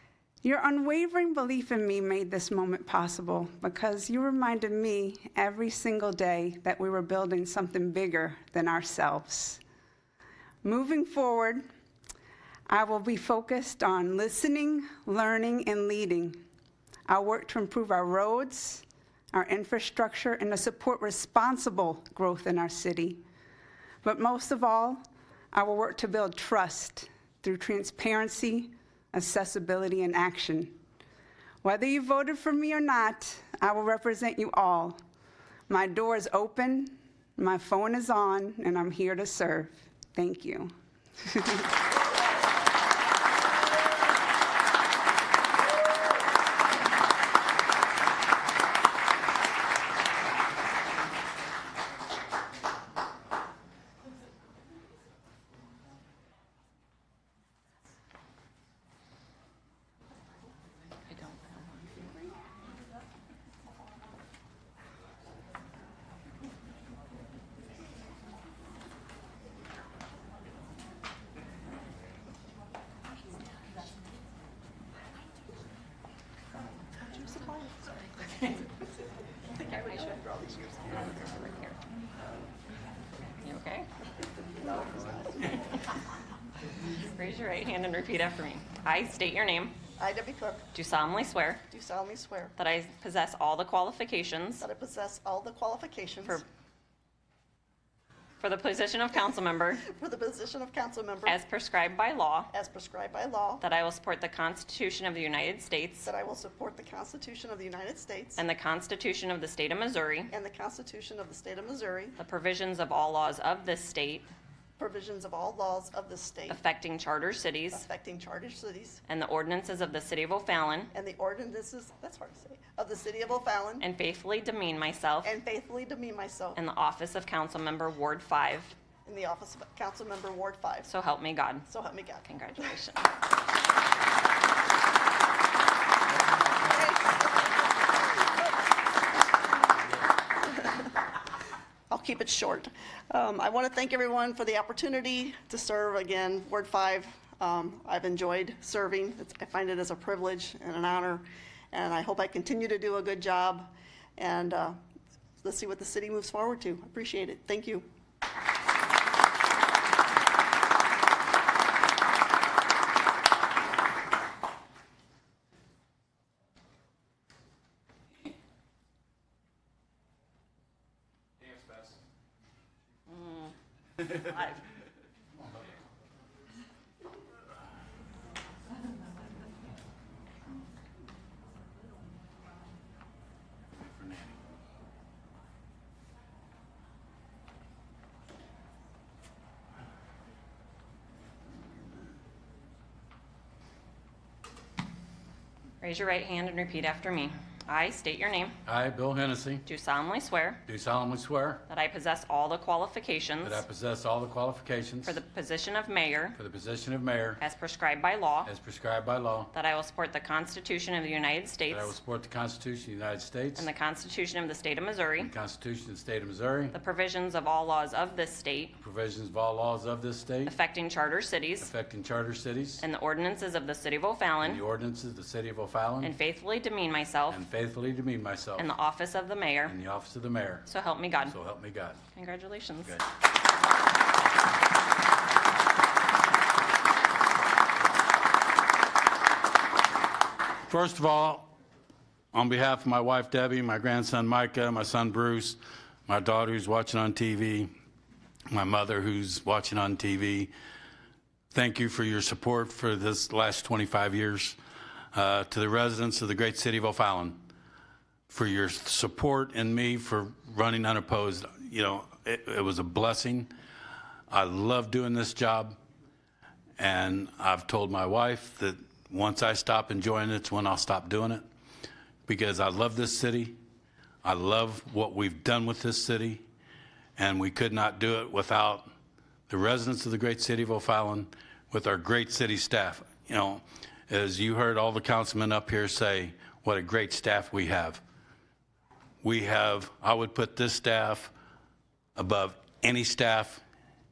Your unwavering belief in me made this moment possible because you reminded me every single day that we were building something bigger than ourselves. Moving forward, I will be focused on listening, learning, and leading. I'll work to improve our roads, our infrastructure, and to support responsible growth in our city. But most of all, I will work to build trust through transparency, accessibility, and action. Whether you voted for me or not, I will represent you all. My door is open, my phone is on, and I'm here to serve. Thank you. You okay? Raise your right hand and repeat after me. I state your name, I, Debbie Cook, do solemnly swear do solemnly swear that I possess all the qualifications that I possess all the qualifications For- for the position of council member for the position of council member as prescribed by law, as prescribed by law, that I will support the Constitution of the United States that I will support the Constitution of the United States and the Constitution of the State of Missouri, and the Constitution of the State of Missouri, the provisions of all laws of this state provisions of all laws of this state affecting charter cities, affecting charter cities, and the ordinances of the City of O'Fallon, and the ordinances, that's hard to say, of the City of O'Fallon, and faithfully demean myself and faithfully demean myself in the office of council member Ward 5. in the office of council member Ward 5. So help me God. So help me God. Congratulations. I'll keep it short. Um, I want to thank everyone for the opportunity to serve again, Ward 5. Um, I've enjoyed serving. It's- I find it as a privilege and an honor, and I hope I continue to do a good job. And uh, let's see what the city moves forward to. Appreciate it. Thank you. Raise your right hand and repeat after me. I state your name. I, Bill Hennessy, Do solemnly swear do solemnly swear that I possess all the qualifications that I possess all the qualifications for the position of mayor for the position of mayor as prescribed by law, as prescribed by law, that I will support the Constitution of the United that I will States support the Constitution of the United States and the Constitution of the State of Missouri, the Constitution of the State of Missouri, the provisions of all laws of this state provisions of all laws of this state affecting charter cities, affecting charter cities, and the ordinances of the City of and the O'Fallon, ordinances of the City of O'Fallon, and faithfully demean myself Mm. and faithfully demean myself in the office of the mayor. in the office of the mayor. So help me God. So help me God. Congratulations. Okay. First of all, on behalf of my wife Debbie, my grandson Micah, my son Bruce, my daughter who's watching on TV, my mother who's watching on TV, thank you for your support for this last 25 years. Uh, to the residents of the great city of O'Fallon, for your support and me for running unopposed. You know, it, it was a blessing. I love doing this job. And I've told my wife that once I stop enjoying it's when I'll stop doing it because I love this city. I love what we've done with this city. And we could not do it without the residents of the great city of O'Fallon, with our great city staff. You know, as you heard all the councilmen up here say, what a great staff we have. We have, I would put this staff above any staff